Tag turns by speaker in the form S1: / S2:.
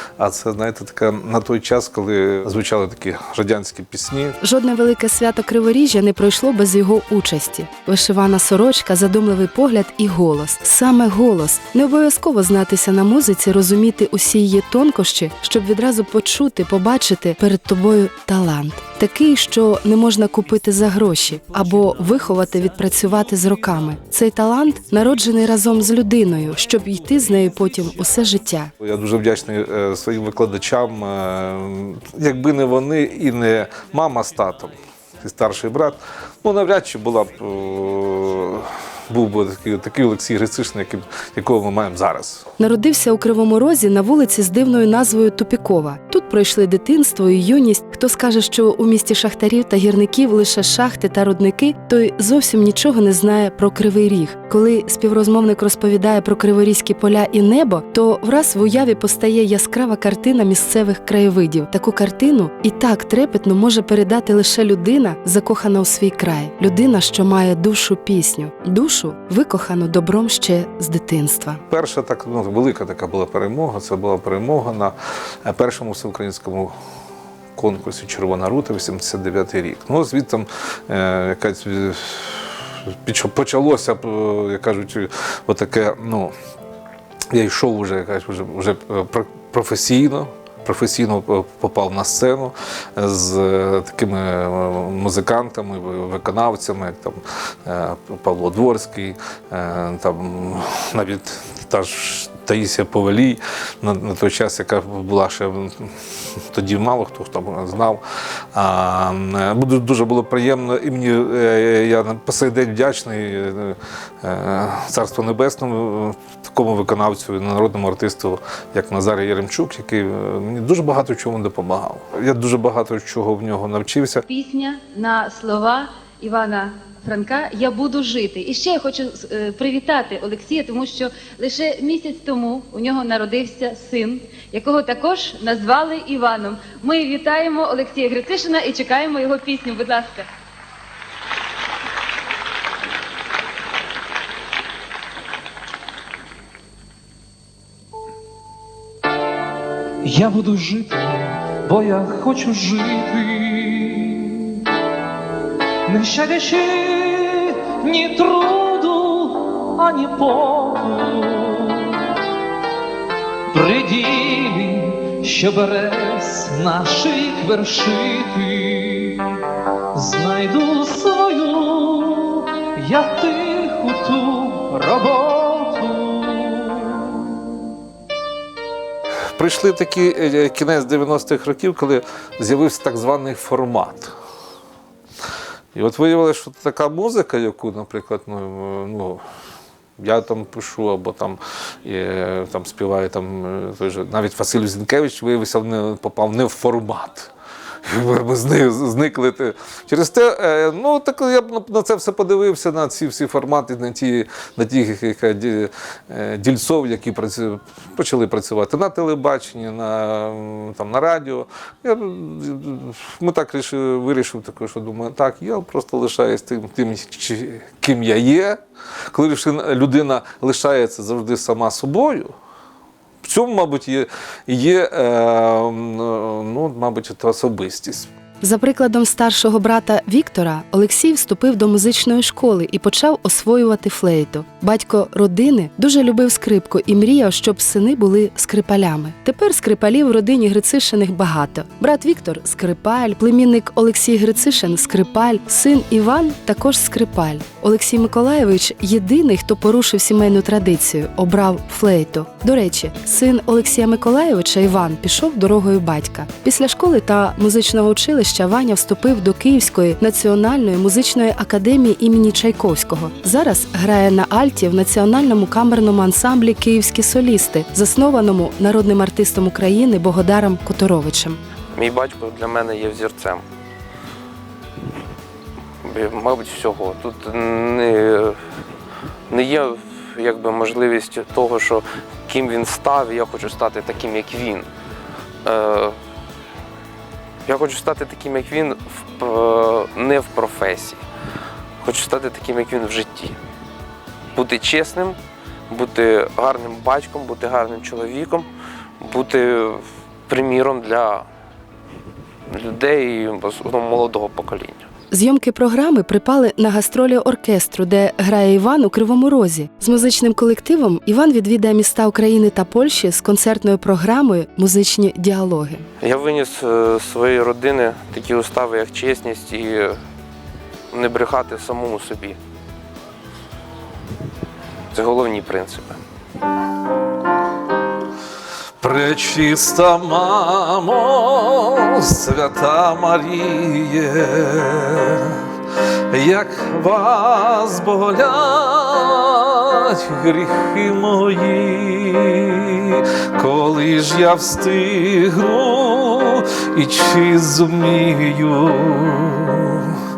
S1: А це, знаєте, така на той час, коли звучали такі радянські пісні.
S2: Жодне велике свято Криворіжжя не пройшло без його участі. Вишивана сорочка, задумливий погляд і голос. Саме голос. Не обов'язково знатися на музиці, розуміти усі її тонкощі, щоб відразу почути, побачити перед тобою талант. Такий, що не можна купити за гроші або виховати, відпрацювати з роками. Цей талант народжений разом з людиною, щоб йти з нею потім усе життя.
S1: Я дуже вдячний е, своїм викладачам. Е, Якби не вони і не мама з татом, і старший брат, ну навряд чи була б. Був би такий, такий Олексій Грицишин, яким, якого ми маємо зараз.
S2: Народився у Кривому Розі на вулиці з дивною назвою Тупікова. Тут пройшли дитинство і юність. Хто скаже, що у місті шахтарів та гірників лише шахти та рудники, той зовсім нічого не знає про Кривий Ріг. Коли співрозмовник розповідає про криворізькі поля і небо, то враз в уяві постає яскрава картина місцевих краєвидів. Таку картину і так трепетно може передати лише людина, закохана у свій край, людина, що має душу пісню, душу викохану добром ще з дитинства.
S1: Перша так ну, велика така була перемога. Це була перемога на е, першому всеукраїнському конкурсі Червона рута, 89 рік. Ну, звідти е, якась е, почалося, як кажуть, отаке, ну, я йшов вже, як кажуть, вже, вже про- професійно. Професійно е, попав на сцену з е, такими е, музикантами, виконавцями, там е, Павло Дворський, е, там навіть та ж Таїсія Повалій на, на той час, яка була ще тоді мало хто там знав. А, е, дуже було приємно, і мені е, я по сей день вдячний е, Царству Небесному, такому виконавцю, народному артисту, як Назар Єремчук, який мені дуже багато чому допомагав. Я дуже багато чого в нього навчився.
S3: Пісня на слова Івана Франка Я буду жити. І ще я хочу е, привітати Олексія, тому що лише місяць тому у нього народився син, якого також назвали Іваном. Ми вітаємо Олексія Грицишина і чекаємо його пісню. Будь ласка.
S4: Я буду жити, бо я хочу жити, не щадячи ні труду, ані поту. При ділі, що берез наших вершити, знайду свою, я тиху ту роботу.
S1: прийшли такі е, кінець 90-х років, коли з'явився так званий формат. І от виявилося, що така музика, яку, наприклад, ну, ну, я там пишу, або там, і, там співаю там, е, той же, навіть Василь Зінкевич виявився, не, попав не в формат. Зникли. Через те, е, ну так я б на- це все подивився, на ці всі формати, на ті, на ті яка, е, дільцов, які працю- почали працювати на телебаченні, на, там, на радіо. Я, ми так рішили, вирішив, таке, що думаю, так, я просто лишаюсь тим, тим, чи- ким я є. Коли людина лишається завжди сама собою. Цьому, мабуть, є, є е, ну, мабуть, та особистість.
S2: За прикладом старшого брата Віктора, Олексій вступив до музичної школи і почав освоювати флейту. Батько родини дуже любив скрипку і мріяв, щоб сини були скрипалями. Тепер скрипалів в родині Грицишиних багато. Брат Віктор скрипаль, племінник Олексій Грицишин скрипаль, син Іван також скрипаль. Олексій Миколаєвич єдиний, хто порушив сімейну традицію, обрав флейту. До речі, син Олексія Миколаєвича Іван пішов дорогою батька. Після школи та музичного училища Ваня вступив до Київської національної музичної академії імені Чайковського. Зараз грає на альті в національному камерному ансамблі Київські солісти, заснованому народним артистом України Богодаром Которовичем.
S5: Мій батько для мене є взірцем. Мабуть, всього. Тут не, не є якби, можливість того, що ким він став, я хочу стати таким, як він. Е, я хочу стати таким, як він, не в професії. Хочу стати таким, як він в житті. Бути чесним, бути гарним батьком, бути гарним чоловіком, бути приміром для людей молодого покоління.
S2: Зйомки програми припали на гастролі оркестру, де грає Іван у Кривому Розі. З музичним колективом Іван відвідає міста України та Польщі з концертною програмою Музичні діалоги.
S5: Я виніс е, з своєї родини такі устави, як чесність і не брехати самому собі. Це головні принципи.
S1: Пречиста мамо, свята Маріє, як вас болять гріхи мої, коли ж я встигну і чи зумію